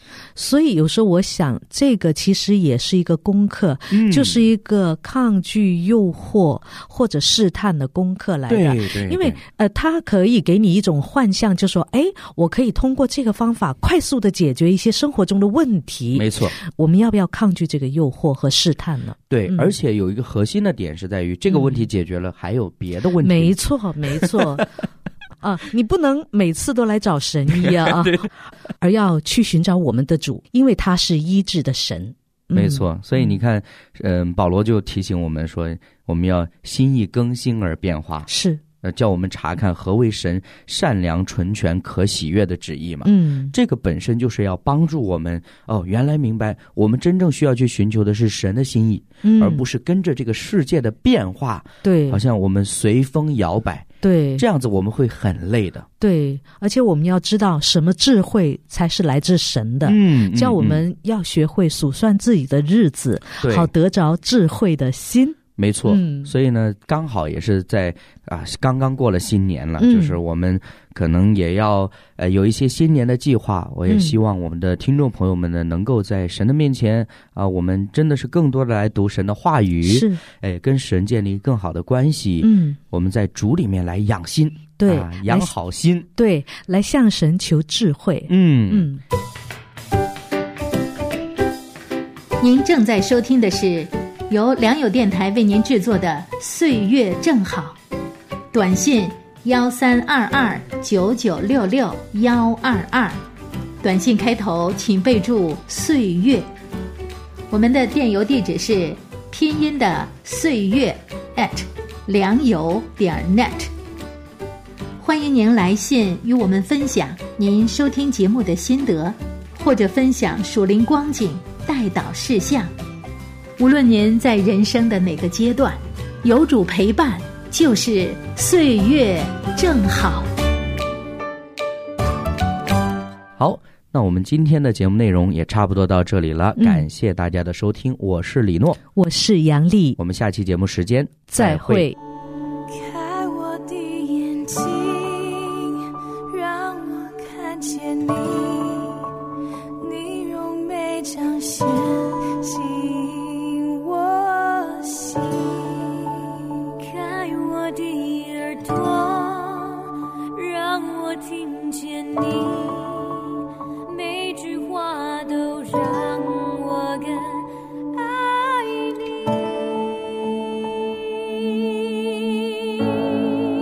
所以有时候我想，这个其实也是一个功课，嗯就是一个抗拒诱惑或者试探的功课来对的。对，因为对呃，它可以给你一种幻象，就说，哎，我可以通过这个方法快速的解决一些生活中的问题。没错，我们要不要抗拒这个诱惑和试探呢？对，嗯而且有一个核心的点是在于这个问题解决了，还有别的问题。没错，没 错。啊，你不能每次都来找神医 啊，啊而要去寻找我们的主，因为他是医治的神。嗯没，错，所以你看，嗯、保罗就提醒我们说，我们要心意更新而变化，是，呃，叫我们查看何为神善良、纯全、可喜悦的旨意嘛。嗯，这个本身就是要帮助我们哦，原来明白我们真正需要去寻求的是神的心意，嗯而不是跟着这个世界的变化，对好，像我们随风摇摆，对，这样子我们会很累的。对，而且我们要知道什么智慧才是来自神的，嗯叫我们要学会数算自己的日子，对好得着智慧的心。没错，嗯所以呢，刚好也是在啊，刚刚过了新年了，嗯就是我们可能也要呃有一些新年的计划。我也嗯希望我们的听众朋友们呢，能够在神的面前啊、我们真的是更多的来读神的话语，是，哎，跟神建立更好的关系。嗯，我们在主里面来养心，对，啊来养好心。对，来向神求智慧。嗯嗯，您正在收听的是由良友电台为您制作的《岁月正好》，短信幺三二二九九六六幺二二，短信开头请备注“岁月”。我们的电邮地址是拼音的“岁月 ”at 良友点儿 net。欢迎您来信与我们分享您收听节目的心得，或者分享属灵光景、带导事项。无论您在人生的哪个阶段，有主陪伴就是岁月正好。好，那我们今天的节目内容也差不多到这里了，嗯感谢大家的收听，我是李诺，我是杨丽，我们下期节目时间再会会。开我的眼睛，让我看见你，你容美彰显醒我心。开我的耳朵，让我听见你，每句话都让我更爱你。